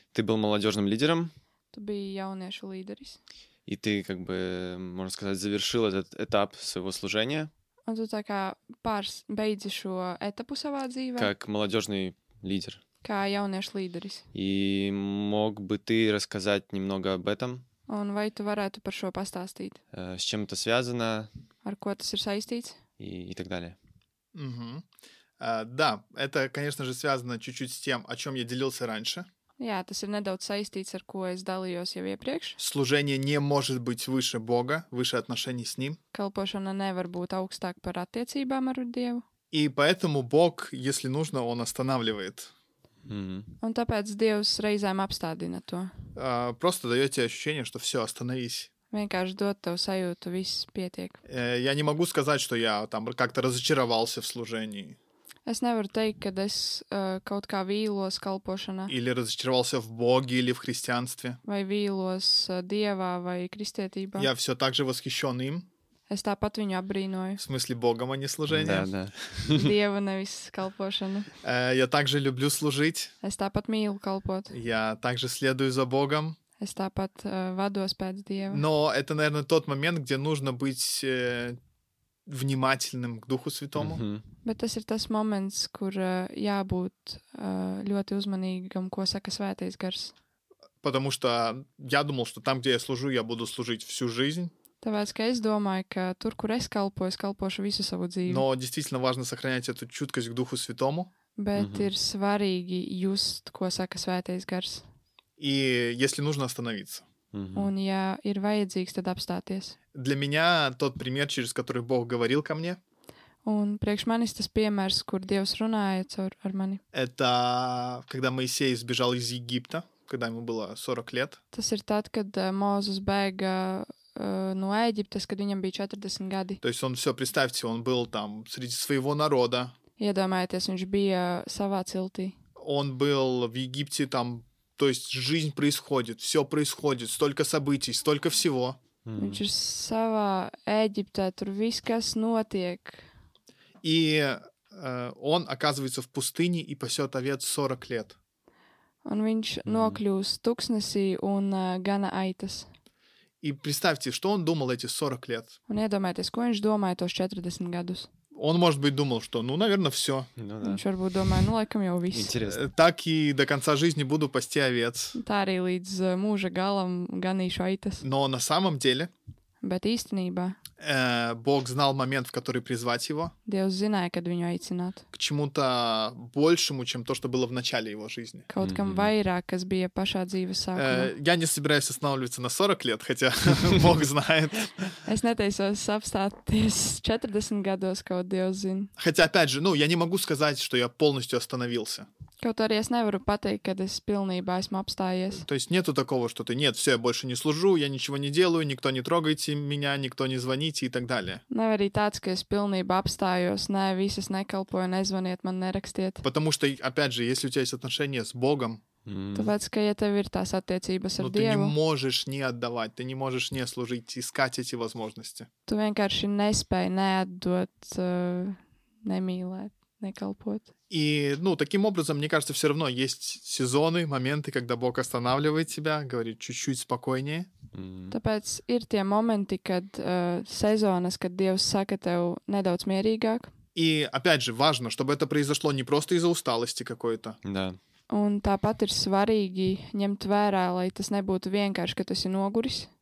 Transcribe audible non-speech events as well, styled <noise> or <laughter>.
Ты был молодежным лидером, Tu biji jauniešu līderis, и ты, как бы, можно сказать, завершил этот этап своего служения un tu tā kā pārs beidzi šo etapu savā dzīvē, kā, как молодежный лидер. kā jauniešu līderis. И мог бы ты рассказать немного об этом? Un vai tu varētu par šo pastāstīt? Э, С чем это связано Ar ko tas ir saistīts? и, и так далее? Мгм. А, да, это, конечно же, связано чуть-чуть с тем, о чем я делился раньше. Jā, tas ir nedaudz saistīts ar ko es dalījos jau iepriekš. Служение не может быть выше Бога, выше отношений с Ним. Kalpošana nevar būt augstāk par attiecībām ar Dievu. И поэтому Бог, если нужно, Он останавливает. Мгм. Un tāpēc Dievs reizēm apstādina to. А, Просто даете ощущение, что все, остановись. Vienkārši dot tev sajūtu, viss pietiek. Э, Я не могу сказать, что я там как-то разочаровался в служении Es nevaru teikt, ka es uh, kaut kā vīlos kalpošanā, или разочаровался в Боге или в христианстве. vai vīlos uh, Dievā, vai kristietībā. Я все так же восхищен им, Es tāpat viņu в <laughs> apbrīnoju. смысле Богом, а не Да, служением. да. Dievu nevis kalpošanu. Э, Я также люблю служить, Es tāpat mīlu kalpot. я также следую за Богом. Es tāpat uh, vados pēc Dieva. Но это, наверное, тот момент, где нужно быть э, внимательным к Духу Святому. Мгм. Bet tas ir tas moments, kur ā, jābūt ā, ļoti uzmanīgam, ko saka svētais gars. Потому что я думал, что там, где я служу, я буду служить всю жизнь. Tāpēc, ka es domāju, ka tur, kur es kalpoju, es kalpošu visu savu dzīvi. Но действительно важно сохранять эту чуткость к Духу Святому. Bet Mhm. ir svarīgi just, ko saka svētais gars. И если нужно остановиться. Мгм. Un, ja ir vajadzīgs, tad apstāties. Для меня тот пример, через который Бог говорил ко мне, Un priekš manis tas piemērs, kur Dievs runāja caur ar mani. это когда Моисей сбежал из Египta, когда ему было 40 лет. Tas ir tad, kad ā, Mozus bēga ā, no Ēģiptes, kad viņam bija 40 gadi. То есть он все, представьте, он был там среди своего народа. Iedomājieties, viņš bija eh, savā ciltī. Он был в Египте там, то есть жизнь происходит, все происходит, столько событий, столько всего. Мгм. Viņš ir savā Eģiptē, tur viss, kas notiek. И э, он оказывается в пустыне и пасет овец 40 лет. Un viņš Mhm. nokļūst tuksnesī un uh, gana aitas. И представьте, что он думал эти 40 лет. Un iedomājieties, ko viņš domāja tos 40 gadus. Он, может быть, думал, что, ну, наверное, все. Ну Jā. да. Viņš varbūt domāja, nu, laikam jau viss. Интересно. Так и до конца жизни буду пасти овец. Tā arī līdz uh, mūža galam ganīšu aitas. Но на самом деле Bet īstenībā э, Бог знал момент, в который призвать его Dievs zināja, kad viņu aicināt. к чему-то большему, чем то, что было в начале его жизни. Kaut Mhm. kam vairāk, kas bija pašā dzīves Э, sākumā. я не собираюсь останавливаться на 40 лет, хотя <laughs> Бог знает. Es neteisos apstāties <laughs> 40 gados, kaut Dievs zina. Хотя, опять же, ну, я не могу сказать, что я полностью остановился. Kaut arī es nevaru pateikt, kad es pilnībā esmu apstājies. То есть нету такого, что ты нет, все, я больше не служу, я ничего не делаю, никто не трогайте меня, никто не звоните и так далее. Nav arī tāds, ka es pilnībā apstājos, nē, visas nekalpoju, nezvaniet man, nerakstiet. Потому что, опять же, если у тебя есть отношения с Богом, Мгм. Tāpēc, ka, ja tev ir tās attiecības ar ну, ты не Dievu, можешь не отдавать, ты не можешь не служить, искать эти возможности. tu vienkārši nespēji neatdot, uh, nemīlēt, nekalpot. Mm. И, ну, таким образом, мне кажется, все равно есть сезоны, моменты, когда Бог останавливает тебя, говорит чуть-чуть спокойнее. Мгм. Tāpēc ir tie momenti, kad uh, sezonas, kad Dievs saka tev nedaudz mierīgāk, И, опять же, важно, чтобы это произошло не просто из-за усталости какой-то, Да. un tāpat ir svarīgi ņemt vērā, lai tas nebūtu vienkārši, ka tu esi noguris,